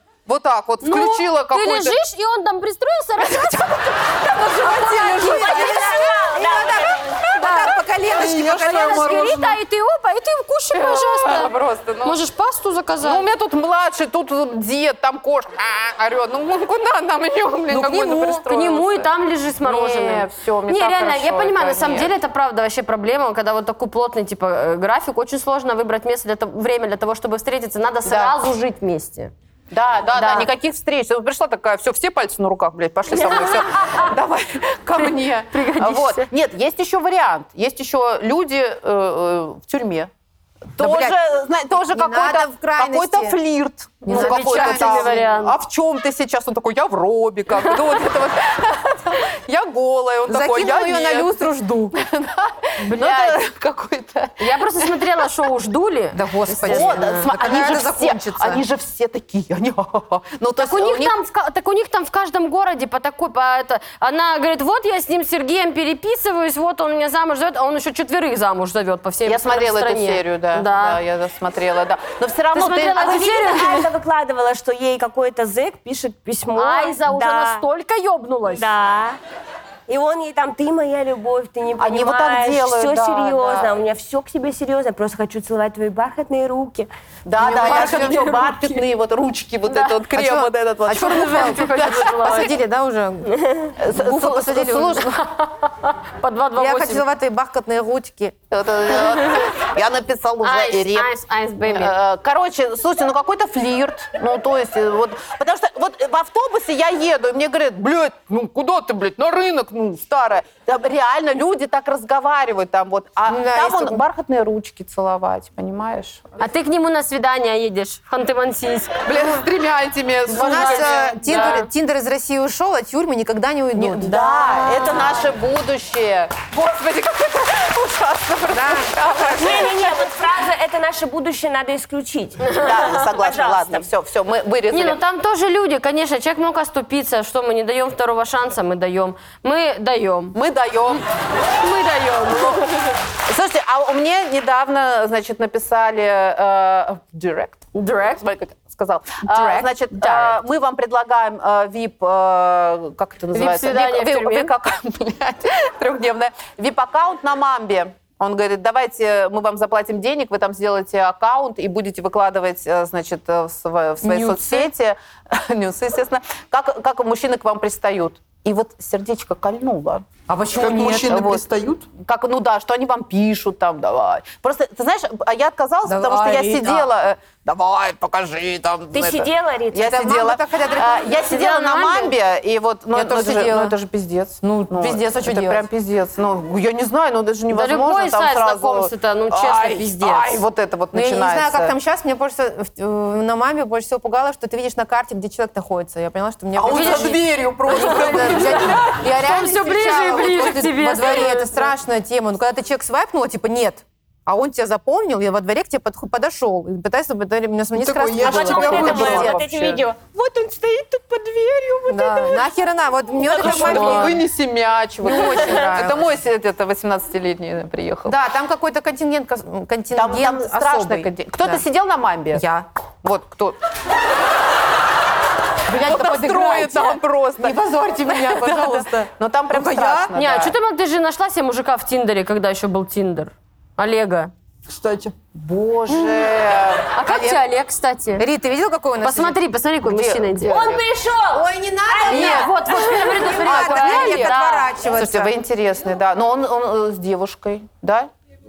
Вот так вот, Ну, включила ты какой-то... лежишь, и он там пристроился, раз, раз, Вот так по коленочке, по раз, коленочке. Рита, и ты опа, и ты кушай, пожалуйста. Просто, ну. Можешь пасту Ну, у заказать? меня тут младший, тут дед, там кошка а, орет. Ну, ну, куда нам ее, блин, Ну, к какой-то нему, к нему и там лежи с мороженым. Не, всё, мне Не, так реально, я хорошо, понимаю, на это самом нет. деле это правда вообще проблема, когда вот такой плотный типа э, график, очень сложно выбрать место для того, время для того, чтобы встретиться, надо сразу жить вместе. Да, да, да, Да. никаких встреч. Вот Пришла такая, все, все пальцы на руках, блядь, пошли со мной, все, давай, ко мне. пригодишься. Вот. Нет, есть еще вариант. Есть еще люди э, э, в тюрьме. Тоже, блядь, зна- тоже не надо какой-то в крайности. какой-то флирт. Ну, Не какой-то замечательный там. вариант. А в чем ты сейчас? Он такой, я в робиках. Ну, вот это вот. Я голая. Он ну, такой, я Закинула ее на нет. люстру, жду. Ну, это какой-то... Я просто смотрела шоу «Ждули». Да господи. Вот, см- Когда они, же это все, закончится? они же все такие. Они, ха-ха-ха. ну, то Так у, есть них там, в ка- так у них там в каждом городе по такой, по это, она говорит, вот я с ним Сергеем переписываюсь, вот он меня замуж зовет, а он еще четверых замуж зовет по всей Я стране. смотрела эту серию, да. Да. Да, я смотрела, да. Но все равно ты... смотрела А вы эту серию? видели, Альда выкладывала, что ей какой-то зэк пишет письмо. Айза уже Да. настолько ёбнулась. Да. И он ей там, ты моя любовь, ты не понимаешь. Они вот так делают, Все да, серьезно, да. у меня все к тебе серьезно. Я просто хочу целовать твои бархатные руки. Да, да, я бархатные смотрела, руки. бархатные вот ручки, вот этот вот крем, чё- вот этот вот. А черный жел посадили, да, уже? С- с- Гуфа с- посадили. слушай, ну, уже. По 2-2-8. Я хотела в этой бахкотные ротики. вот это вот. Я написала уже и реп. айс, айс, бэби. Э, Короче, слушайте, ну какой-то флирт. Ну, то есть, э, вот, потому что вот в автобусе я еду, и мне говорят, блядь, ну куда ты, блядь, на рынок, ну, старая. Там реально люди так разговаривают там вот. А Ну да, там есть он такое. бархатные ручки целовать, понимаешь? А ты к нему на свидание едешь в Ханты-Мансийск. Блин, с тремя этими У нас э, Да. Тиндер Тиндер из России ушел, а тюрьмы никогда не Не- уйдут. Да, это наше будущее. Господи, как это ужасно. Не-не-не, вот фраза «это наше будущее» надо исключить. Ну, Да, согласна, Пожалуйста. ладно, все, все, мы вырезали. Не, ну там тоже люди, конечно, человек мог оступиться, что мы не даем второго шанса, мы даем. Мы даем. Мы даем. Ну, Мы даем. Слушайте, а у меня недавно, значит, написали э, в Direct. Direct? Смотри, как я сказал. А, Direct. значит, э, Direct. мы вам предлагаем э, VIP, э, как это называется? свидание в тюрьме. VIP-аккаунт, блядь, трехдневное. VIP-аккаунт на Мамбе. Он говорит, давайте мы вам заплатим денег, вы там сделаете аккаунт и будете выкладывать, э, значит, э, в, сво- в свои Нюдсы. соцсети, нюсы, естественно, как, как мужчины к вам пристают. И вот сердечко кольнуло. А почему Как нет? мужчины вот. пристают, Как, ну да, что они вам пишут там, давай. Просто, ты знаешь, а я отказалась, потому что я Давай, Рита. сидела, э, давай, покажи там. Ты это. сидела, Рита? Я Это сидела, мамы так хотят а, я рекомендовать. сидела Сидела на на мамбе? мамбе, и вот, ну, Я ну, тоже это же, сидела. ну, это же пиздец. Ну, пиздец, а что это делать? прям пиздец. Ну, я не знаю, ну, это же невозможно. любой там сайт сразу... знакомств-то, ну, честно, Ай, пиздец. Ай, вот это вот Ну, я не начинается. знаю, как там сейчас. Мне больше в- э, на маме больше всего пугало, что ты видишь на карте, где человек находится. Я поняла, что мне... а он за дверью просто. Я реально всё ближе и встречала, ближе вот к возле- тебе Во дворе это становится. страшная тема. Ну, когда ты человек свайпнула, типа, нет. А он тебя запомнил, я во дворе к тебе подх- подошел. И пытается бы меня сменить Такой, краску. я А же потом вот тебя это выбрала было, вот эти вообще. видео. Вот он стоит тут под дверью. вот Да, нахер она. Вот мне вот это Ну, маме- Вынеси мяч. вот это. очень Это нравилось. мой сет, это 18-летний приехал. Да, там какой-то контингент, кос- контингент Там, там страшно. особый. контин- Кто-то Да. сидел на мамбе? Я. Вот кто. Блядь, да Строит подыграйте. там просто. Не позорьте меня, пожалуйста. Но там прям Только я? страшно. Не, да. а что там ты же нашла себе мужика в Тиндере, когда еще был Тиндер? Олега. Кстати, Боже. А как тебе Олег, кстати? Рит, ты видел, какой у нас? Посмотри, посмотри, какой мужчина это. идеальный. Он пришел! Ой, не надо. Нет, вот, вот, смотри, смотри, Не смотри, надо, какой Олег, Олег, да. отворачиваться. Слушайте, вы интересный, да. Но он, он, э, с девушкой, да?